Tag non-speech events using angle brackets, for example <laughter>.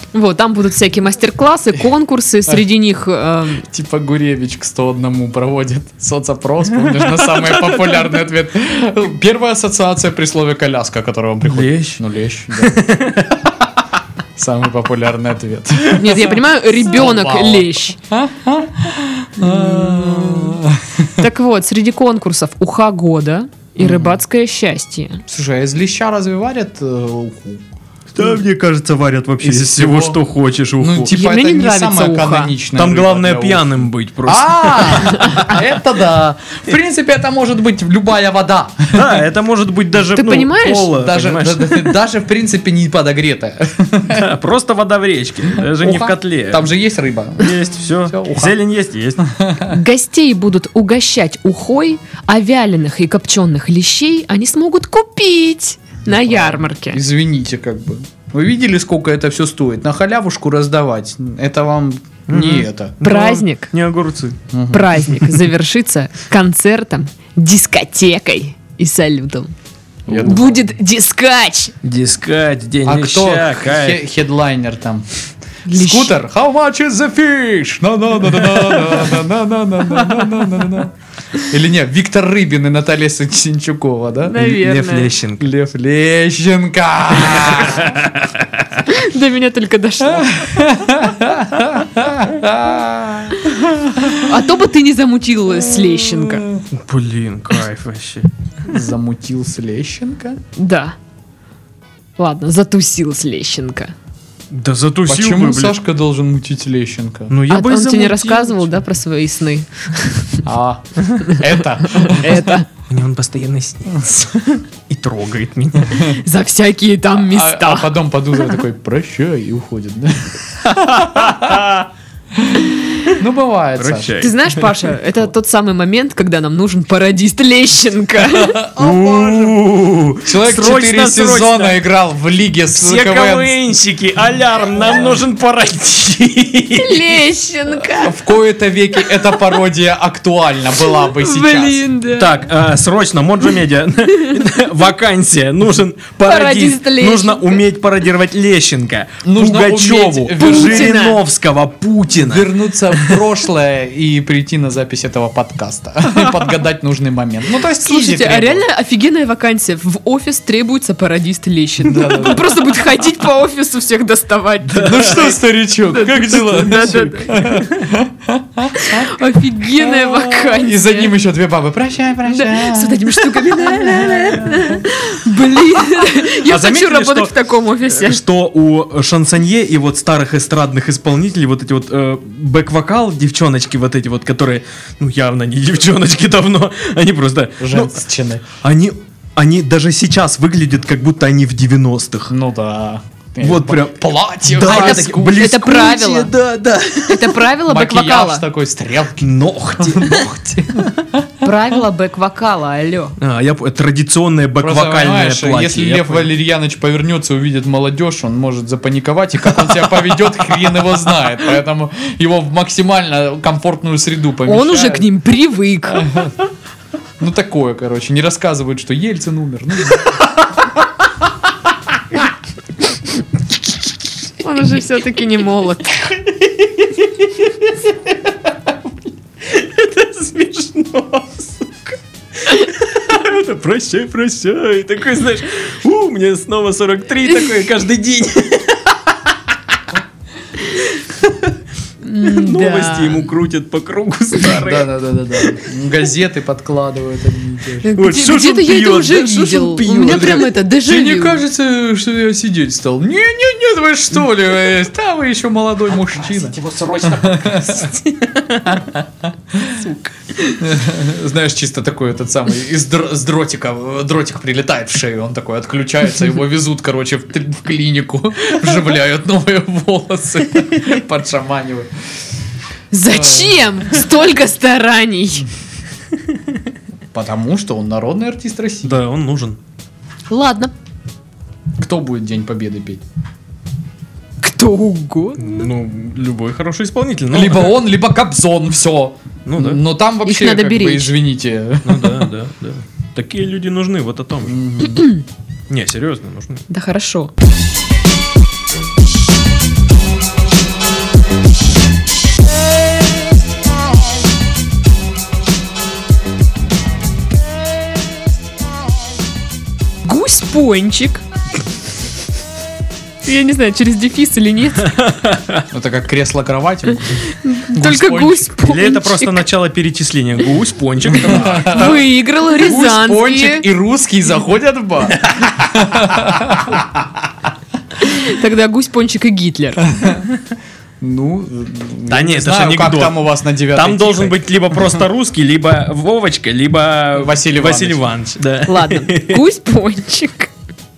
Вот, там будут всякие мастер-классы, конкурсы, среди них... э, Типа Гуревич к 101 проводит соцопрос, помнишь, на самый популярный ответ. Первая ассоциация при слове коляска, которая вам приходит. Лещ. Ну, лещ, да. Самый популярный ответ. Нет, я понимаю, ребенок Вау. лещ. Так вот, среди конкурсов «Уха года» и «Рыбацкое счастье». Слушай, а из леща разве варят э, уху? Да, мне кажется, варят вообще Из из всего, всего. что хочешь уху. Ну, типа, мне это не не нравится самая уха. каноничная Там рыба главное для уха. пьяным быть просто. А, <laughs> это да. В принципе, это может быть любая вода. Да, это может быть даже Ты ну, понимаешь? пола, Даже, понимаешь? да- даже, в принципе, не подогретая. <laughs> Да, просто вода в речке, даже не в Уха. котле. Там же есть рыба. есть все. Всё, уха. Зелень есть, есть. Гостей будут угощать ухой, а вяленых и копченых лещей они смогут купить на ярмарке. Извините, как бы. Вы видели, сколько это все стоит? На халявушку раздавать. Это вам не это. Праздник. Не огурцы. Праздник завершится концертом, дискотекой и салютом. Я думаю. Будет дискач! Дискать, день А кто леща, кайф. хе- хедлайнер там? Лещ. Скутер. How much is the fish? На-на-на-на-на-на-на-на-на-на-на-на-на-на. Или нет, Виктор Рыбин и Наталья Синчукова, да? Лев Наверное. Лещенко. Лев Лещенко. До меня только дошло. А то бы ты не замутил с Лещенко. Блин, кайф вообще. Замутил с Лещенко? Да. Ладно, затусил с Лещенко. Да затусил бы, Почему блин. Сашка должен мутить Лещенко? Ну я а бы и он тебе не замутил. рассказывал, да, про свои сны? А, <laughs> это. Это Мне он постоянно снится. <laughs> И трогает меня. за всякие там А, а места. потом под утро такой, прощай, и уходит. да? <laughs> Ну, бывает, Саша. а, Ты знаешь, Паша, это тот самый момент, когда нам нужен пародист Лещенко. У-у-у. Человек Срочно, 4 срочно. сезона играл в лиге с Все КВН. КВНщики, алярм, нам нужен пародий. Лещенко! В кои-то веки эта пародия актуальна была бы сейчас. Блин, да. Так, э, срочно, Моджо Медиа, <laughs> вакансия, нужен пародист, Пародист Лещенко. нужно уметь пародировать Лещенко, Нужно Пугачеву, уметь вернуть- Жириновского, Путина. Вернуться в прошлое и прийти на запись этого подкаста. И подгадать нужный момент. Ну, то есть, Слушайте, изи а требует. реально офигенная вакансия. В офис требуется пародист Лещенко. Да-да-да. Он просто будет ходить по офису, всех доставать. Ну что, старичок, как дела? Офигенная вакансия. И за ним еще две бабы. Прощай, прощай. Да, с вот этими штуками. Блин, я А хочу заметили, работать что- в таком <laughs> офисе. Что у шансонье и вот старых эстрадных исполнителей вот эти вот э, бэк-вокал девчоночки вот эти вот, которые, ну явно не девчоночки давно, <laughs> они просто, ну, Женщины. они, они даже сейчас выглядят как будто они в 90-х. Ну да. Вот П- прям- Платье. А Да, это- такие это блескучие, правило. Да, да. Это правило Макияж бэк-вокала. такой, <laughs> стрелки. Ногти. Ногти. Правило бэк-вокала, алло. А, я п- традиционное Просто бэк-вокальное понимаешь, платье. Если я Лев понял. Валерьянович повернется и увидит молодежь, он может запаниковать, и как он себя поведет, хрен его знает. Поэтому его в максимально комфортную среду помещают. Он уже к ним привык. Ну такое, короче. Не рассказывают, что Ельцин умер. Ну, Он уже все-таки <laughs> не молод. смешно, сука. Это прощай, прощай. Такой, знаешь, у, мне снова 43, такой каждый день. новости ему крутят по кругу Да, старые. да, да, да, да. <laughs> Газеты подкладывают. они те. Где- Вот, что ж он Где-то я это пьет, уже да, что ж он видел. У пьет, меня да. прям это Тебе не дежавю. кажется, что я сидеть стал? Не-не-нет, вы что ли? <laughs> э, Да, вы еще молодой мужчина. Его срочно. Знаешь, чисто такой этот самый, из др- с дротика, э, дротик прилетает в шею, он такой отключается, его везут, короче, в, тр- в клинику, <laughs> вживляют новые волосы, <laughs> подшаманивают. Зачем столько стараний? Потому что он народный артист России. Да, он нужен. Ладно. Кто будет День Победы петь? Кто угодно. Ну, любой хороший исполнитель. ну, Либо он, либо Кобзон, все. Ну да. Но там вообще, надо как бы, беречь. извините. <laughs> Ну да, да, да. Такие люди нужны, вот о том. Не, серьезно, нужны. Да хорошо. Гусь <laughs> пончик. Я не знаю, через дефис <laughs> или нет. Это <laughs> как кресло-кровать. Только пончик. гусь пончик. Или это просто начало перечисления. Гусь, пончик. <laughs> Выиграл Рязанский. пончик и русский заходят в бар. Тогда гусь пончик и Гитлер. Ну, Да не, это же знаю, как анекдот. там у вас на девятом. Там должен быть либо просто русский, либо Вовочка, либо Василий Василий Иванович. Да. Ладно, гусь пончик